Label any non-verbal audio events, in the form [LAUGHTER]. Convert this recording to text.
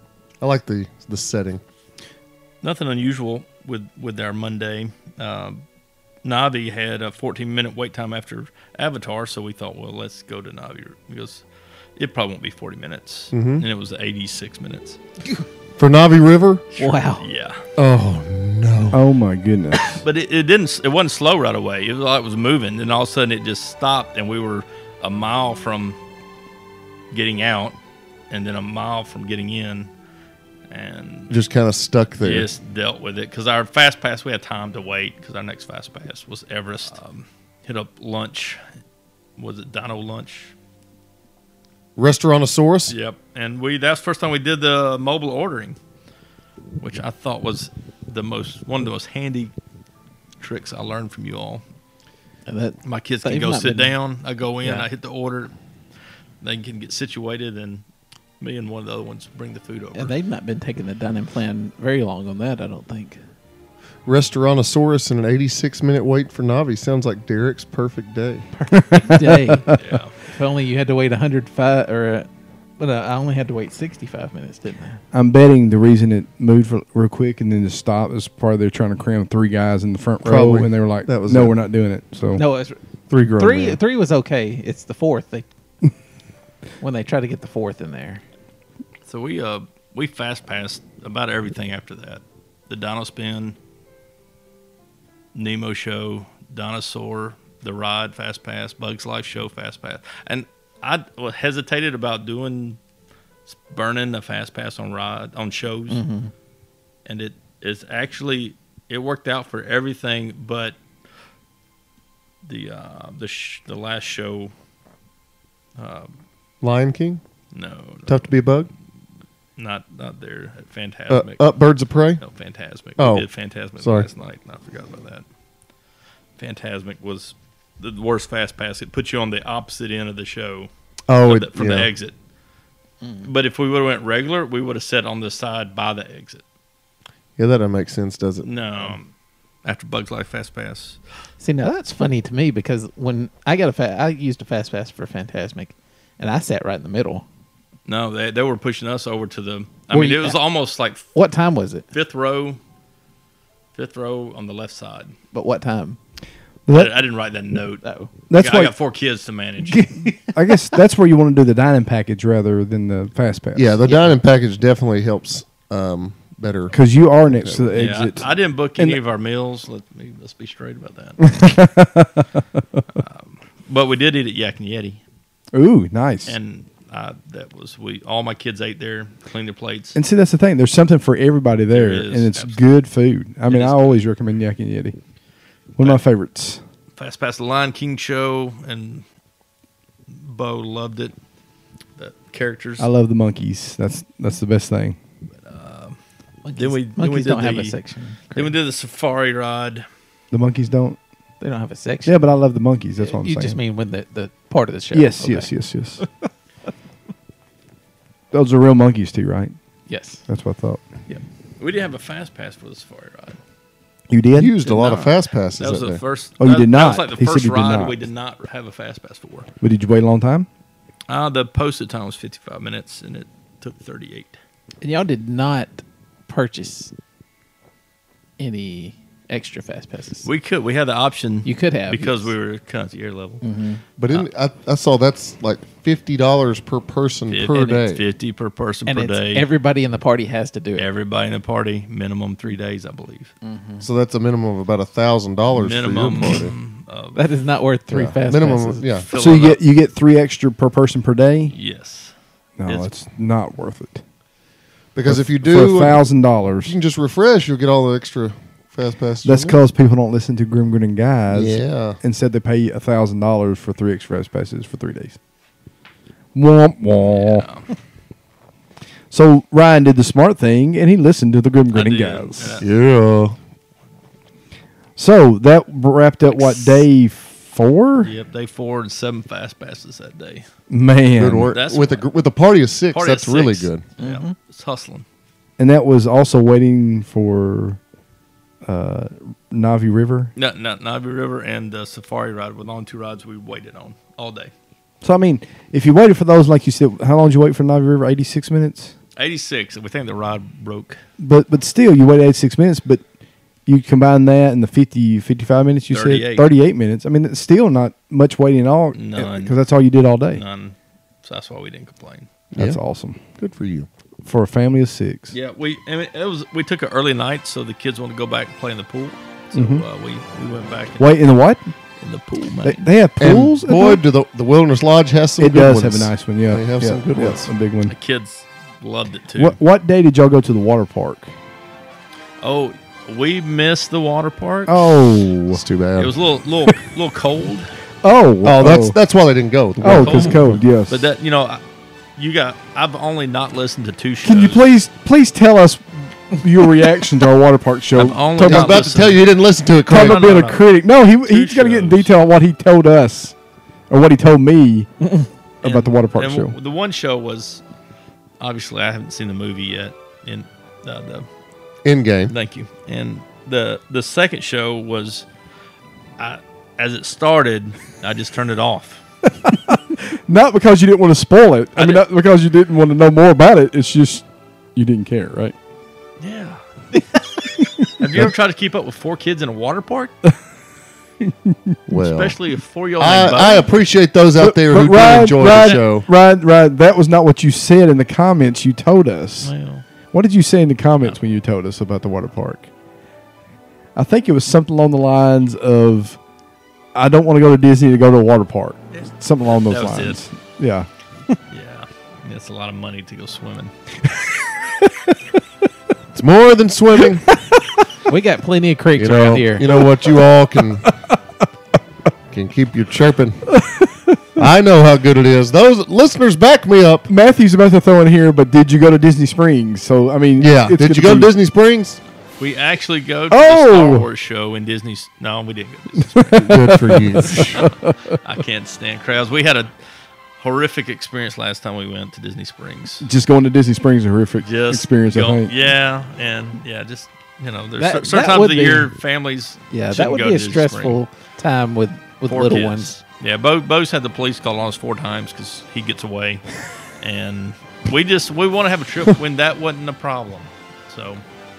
I like the the setting. Nothing unusual with with our Monday. Uh, Navi had a 14 minute wait time after Avatar, so we thought, well, let's go to Navi because it probably won't be 40 minutes, and it was 86 minutes. For Navi River, Wow. Yeah, oh no. Oh my goodness. [COUGHS] but it, it didn't. It wasn't slow right away. It was like it was moving, and all of a sudden it just stopped, and we were a mile from getting out, and then a mile from getting in, and Just kind of stuck there. Just dealt with it because our fast pass, we had time to wait because our next fast pass was Everest. Um, hit up lunch. Was it Dino Lunch? Restaurantosaurus. Yep. And we that's the first time we did the mobile ordering, which I thought was the most one of the most handy tricks I learned from you all. And that My kids They've can go not sit been- down. I go in, Yeah. I hit the order, they can get situated, and me and one of the other ones bring the food over. and they've not been taking the dining plan very long on that, I don't [LAUGHS] think. Restaurantosaurus and an 86 minute wait for Navi sounds like Derek's perfect day. Day. yeah. if only you had to wait 105 or uh, but uh, I only had to wait 65 minutes, didn't I? I'm betting the reason it moved for, real quick and then just stopped is probably they're trying to cram three guys in the front row Probably. and they were like, That was "No, it. we're not doing it." So No, it's three grown three. men. Three was okay. It's the fourth. They [LAUGHS] when they try to get the fourth in there. So we uh we fast passed about everything after that. The Dino Spin, Nemo Show, Dinosaur, the Ride Fast Pass, Bugs Life Show Fast Pass, and I hesitated about doing burning the Fast Pass on ride on shows, and it is actually it worked out for everything but the uh the sh- the last show. Lion King, No, no, tough to be a bug. not not there. Uh, Fantastic. up Birds of Prey. No, Fantasmic. Oh, we did Fantasmic sorry. last night, and I forgot about that. Fantasmic was the worst fast pass. It put you on the opposite end of the show Oh, from, it, the, from yeah. the exit. But if we would have went regular, we would have sat on the side by the exit. yeah, that don't make sense, does it? No, after Bugs Life Fast Pass, See, now that's funny to me because when I got a fa- I used a fast pass for Fantasmic, and I sat right in the middle. no, they they were pushing us over to the. I Well, mean, it you- was almost like What time was it? fifth row, fifth row on the left side. But what time? That- I, I didn't write that note. Oh, That's I, got- I why got four kids [LAUGHS] to manage. I guess that's where you want to do the dining package rather than the fast pass. Yeah, the dining package definitely helps um, better. because you are next to the Yeah, exit. I, I didn't book And any of our meals. Let me let's be straight about that. [LAUGHS] Um, but we did eat at Yak and Yeti, Ooh, nice. And, and uh, that was we. All my kids ate there, cleaned their plates. see, that's the thing. There's something for everybody there, There is, and it's absolutely. good food. I mean, is I always recommend Yak and Yeti. One of my favorites. Fast Pass the Lion King show, and Bo loved it. The characters. I love the monkeys. That's that's the best thing. monkeys, Then we- then we monkeys did don't have a the- section. then we did the safari ride. The monkeys don't. They don't have a section. Yeah, but I love the monkeys. That's what I'm you saying. just mean when the, the part of the show. yes, Okay. yes, yes, yes, [LAUGHS] Those are real monkeys too, right? yes. That's what I thought. Yep. We didn't have a fast pass for the safari ride. You did. Used a lot not. of fast passes. That was that the day. first. Oh, you that- did That was not. like the He said first you did ride not. we did not have a fast pass for. But did you wait a long time? Uh, the posted time was 55 minutes, and it took 38. And y'all did not purchase any extra fast passes. We could. We had the option. You could have, because yes. we were concierge level. But in, I, I saw that's like fifty dollars per person uh, It- per and day. It's Fifty per person and per it's day. everybody in the party has to do it. Everybody in the party, minimum three days, I believe. So that's a minimum of about a thousand dollars for your Minimum party. of that is not worth three Yeah. fast minimum, passes. yeah. filling So you up. get you get three extra per person per day. yes. No, It's- it's, not worth it. Because if you for do, uh, a thousand if dollars, you can just refresh. You'll get all the extra fast passes. that's you because people don't listen to Grim Grinning Guys. Yeah. Instead, they pay a thousand dollars for three express passes for three days. Womp womp. So Ryan did the smart thing, and he listened to the Grim Grinning did, Guys. yeah. need. Yeah. So that wrapped up what day four? Yep. They forwarded seven fast passes that day. Man, Good work. That's with a what- gr- with a party of six, Party of that's really six. good. Yeah. It's hustling. and that was also waiting for uh, Navi River. No, no, Navi River and the Safari ride were the only two rides we waited on all day. So I mean, if you waited for those, like you said, how long did you wait for Navi River? Eighty six minutes. 86. We think the ride broke. But but still, you waited eighty six minutes. But you combine that and the 50, 55 minutes you 38. said, thirty eight minutes. I mean, it's still not much waiting at all None. because that's all you did all day. None. So that's why we didn't complain. That's Yeah. awesome Good for you. for a family of six. Yeah, we I mean, it was we took an early night, so the kids wanted to go back and play in the pool. So uh, we, we went back and Wait in the Mm-hmm. what? in the pool, man. They, they have And pools. at boy, the- do the the Wilderness Lodge has some. it good does ones. have a nice one. Yeah, They have yeah, some good yeah, ones. A big the one. kids loved it too. What what day did y'all go to the water park? Oh, we missed the water park. Oh, It's too bad. It was a little [LAUGHS] little little cold, oh, oh, that's that's why they didn't go. The oh, water- because COVID. Yes. but that you know, I, you got I've only not listened to two shows. Can you please please tell us your reaction to our water park show? I've only Talk I was got- about, about to listen. tell you, you didn't listen to it. talk Craig. No, about no, being no. a critic. No, he Two he's got to get in shows. detail on what he told us or what he told me about the water park And show. w- The one show was obviously I haven't seen the movie yet. In uh, the In game. Thank you. And the the second show was, I as it started, I just turned it off. Not because you didn't want to spoil it. I, I mean, didn't- not because you didn't want to know more about it. It's just you didn't care, right? Yeah. [LAUGHS] Have you ever tried to keep up with four kids in a water park, Well, especially a four-year-old? I, named I Bubba? appreciate those out there who do enjoy Ryan, the show. Ryan, Ryan, that was not what you said in the comments. You told us. Well, What did you say in the comments when you told us about the water park? I think it was something along the lines of, "I don't want to go to Disney to go to a water park." Something along those That was lines. Yeah, yeah, that's a lot of money to go swimming. It's more than [LAUGHS] swimming. We got plenty of creeks you know, around here. you know what? You all [LAUGHS] can can keep you chirping. I know how good it is. Those listeners back me up. Matthew's about to throw in here, but did you go to Disney Springs? So I mean, Yeah. it's Did gonna you go to be- Disney Springs? We actually go to the Oh! Star Wars show in Disney's. No, we didn't. Go to Disney. Springs. Good for you. I can't stand crowds. We had a horrific experience last time we went to Disney Springs. Just going to Disney Springs is a horrific Just experience. go- I think. Yeah, and yeah, just you know, there's That- cer- certain that times would of the be- year families. Yeah, that shouldn't would go be to a Disney Springs. stressful time with with Four little kids. ones. Yeah, Bo Bo's had the police call on us four times because he gets away, and we just we want to have a trip [LAUGHS] when that wasn't a problem. So